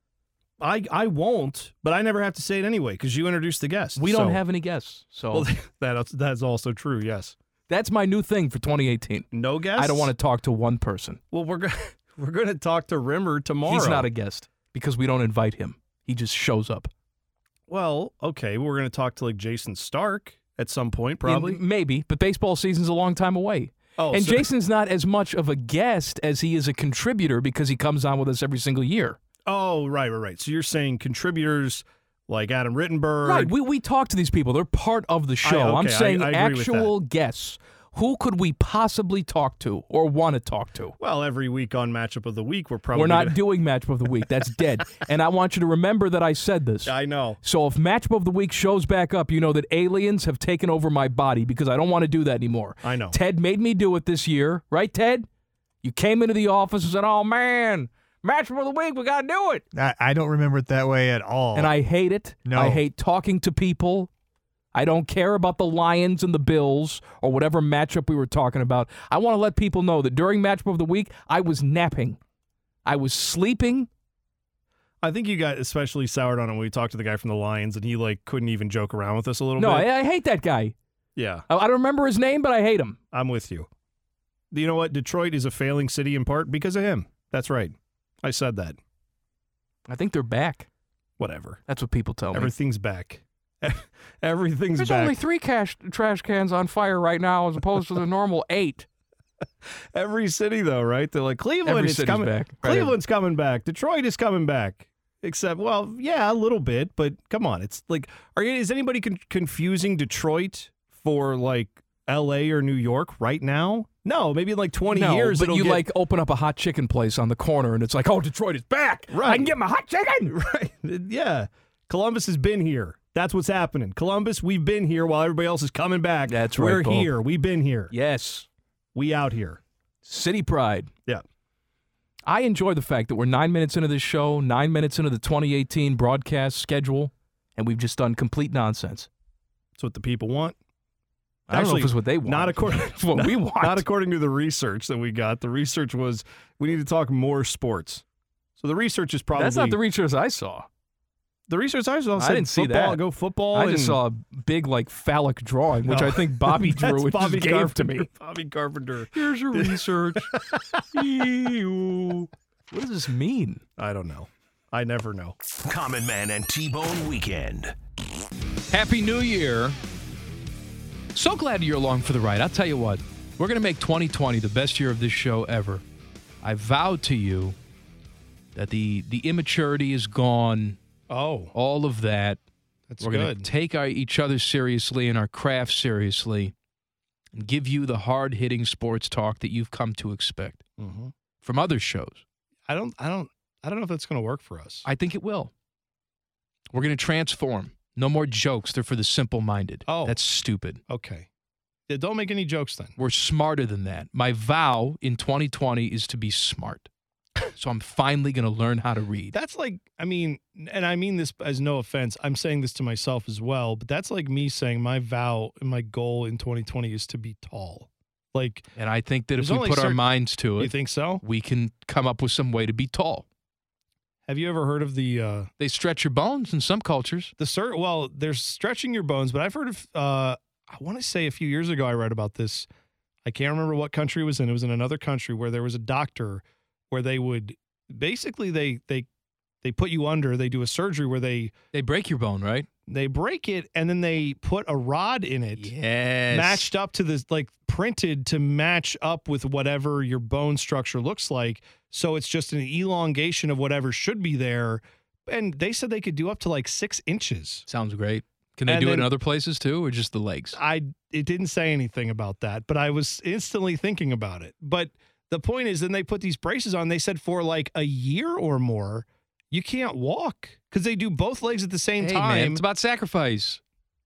I, I won't, but I never have to say it anyway because you introduced the guest. We don't so- have any guests, so Well, that's that's also true. Yes, that's my new thing for 2018. no guests. I don't want to talk to one person. Well, we're go- we're going to talk to Rimmer tomorrow. He's not a guest because we don't invite him. He just shows up. Well, okay, we're going to talk to like Jason Stark at some point, probably. In- maybe, but baseball season's a long time away. oh, and so- Jason's not as much of a guest as he is a contributor because he comes on with us every single year. Oh, right, right, right. So you're saying contributors like Adam Rittenberg. Right. We, we talk to these people. They're part of the show. I'm okay, I- saying I agree with actual guests Who could we possibly talk to or want to talk to? Well, every week on Matchup of the Week, we're probably We're not gonna- doing matchup of the week. That's dead. and I want you to remember that I said this. I know. So if matchup of the week shows back up, you know that aliens have taken over my body because I don't want to do that anymore. I know. Ted made me do it this year, right, Ted? You came into the office and said, "Oh man, matchup of the week, we gotta do it," I, I don't remember it that way at all. Oh. and I hate it. No. I hate talking to people. I don't care about the Lions and the Bills or whatever matchup we were talking about. I want to let people know that during matchup of the week, I was napping, I was sleeping. I think you got especially soured on it when we talked to the guy from the Lions, and he like couldn't even joke around with us a little No, bit. I, I hate that guy. yeah, I, I don't remember his name, but I hate him. I'm with you. You know what? Detroit is a failing city in part because of him. That's right. I said that. I think they're back. Whatever. That's what people tell me. Everything's back. Everything's There's back. only three cash, trash cans on fire right now as opposed to the normal eight. Every city though, right? They're like Cleveland Every is city's coming back. Right, Cleveland's coming back. Detroit is coming back. Except, well, yeah, a little bit, but come on, it's like, are you, is anybody con- confusing Detroit for like L.A. or New York right now? No, maybe in like twenty no, years. but it'll you get- like open up a hot chicken place on the corner and it's like, oh, Detroit is back. Right. I can get my hot chicken. right? Yeah, Columbus has been here. That's what's happening. Columbus, we've been here while everybody else is coming back. That's We're right, Bo. here. We've been here. Yes. We out here. City pride. Yeah. I enjoy the fact that we're nine minutes into this show, nine minutes into the 2018 broadcast schedule, and we've just done complete nonsense. That's what the people want. I don't know Actually, if it's what they want. Not according It's what we want. Not according to the research that we got. The research was we need to talk more sports. So the research is probably That's not the research I saw. the research. I saw I said didn't see football, that. Go football. I just and- saw a big, like, phallic drawing, which No. I think Bobby That's drew, which Bobby just gave to me. Carpenter. Bobby Carpenter. Here's your research. Ew. What does this mean? I don't know. I never know. Common Man and T Bone Weekend. Happy New Year. So glad you're along for the ride. I'll tell you what, we're going to make 2020 the best year of this show ever. I vowed to you that the, the immaturity is gone, Oh, all of that. that's we're going to take our, each other seriously and our craft seriously and give you the hard hitting sports talk that you've come to expect Mhm. from other shows. I don't. I don't. I don't know if that's going to work for us. I think it will. We're going to transform. No more jokes. They're for the simple minded. Oh. That's stupid. okay. Yeah, don't make any jokes then. We're smarter than that. My vow in 2020 is to be smart. so I'm finally going to learn how to read. That's like, I mean, and I mean this as no offense. I'm saying this to myself as well, but that's like me saying my vow and my goal in 2020 is to be tall. Like, and I think that if There's we only put our certain- minds to you it, think so? we can come up with some way to be tall. Have you ever heard of the uh They stretch your bones in some cultures. the cert? Well, they're stretching your bones, but I've heard of. uh I want to say a few years ago I read about this. I can't remember what country it was in. It was in another country where there was a doctor where they would basically they they they put you under. They do a surgery where they They break your bone, right? they break it and then they put a rod in it. Yes. matched up to this like printed to match up with whatever your bone structure looks like so it's just an elongation of whatever should be there and they said they could do up to like six inches Sounds great. Can they And do it in then- other places too, or just the legs? i it didn't say anything about that but i was instantly thinking about it but the point is then they put these braces on they said for like a year or more you can't walk because they do both legs at the same Hey, man, time it's about sacrifice